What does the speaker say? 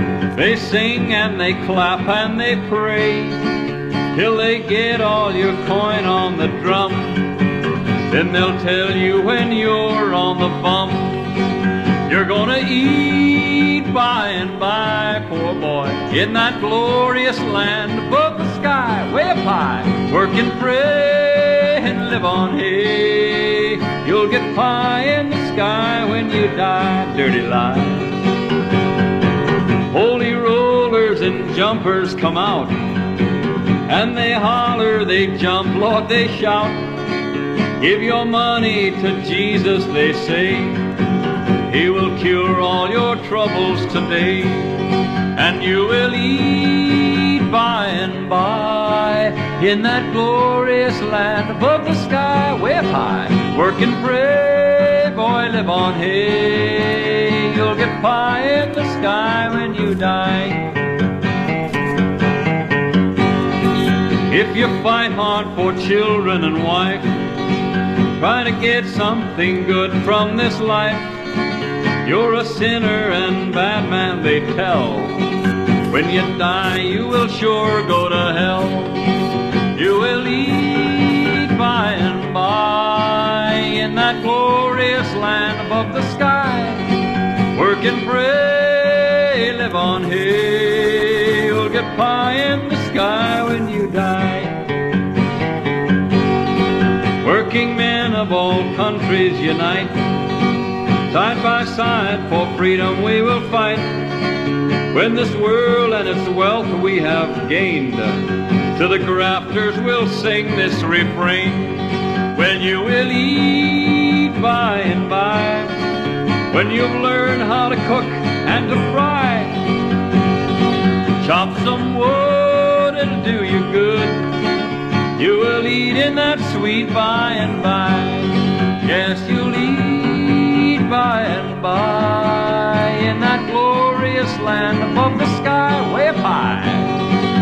They sing and they clap and they pray till they get all your coin on the drum. Then they'll tell you when you're on the bump, you're gonna eat by and by, poor boy, in that glorious land above the sky, way up high. Work and pray and live on hay. You'll get pie in the sky when you die, dirty lie. Holy rollers and jumpers come out, and they holler, they jump, Lord, they shout. Give your money to Jesus, they say. He will cure all your troubles today, and you will eat by and by in that glorious land above the sky, up high. Work and pray, boy, live on hay. You'll get pie in the sky when you die. If you fight hard for children and wife, try to get something good from this life. You're a sinner and bad man, they tell. When you die, you will sure go to hell. You will eat by and by in that glorious land above the sky. Work and pray, live on hay. You'll get pie in the sky when you die. Working men of all countries unite. Side by side for freedom we will fight. When this world and its wealth we have gained, to the grafters we'll sing this refrain. When you will eat by and by, when you've learned how to cook and to fry, chop some wood, it'll do you good. You will eat in that sweet by and by. Yes, you'll eat by and by in that glorious land above the sky, way up high.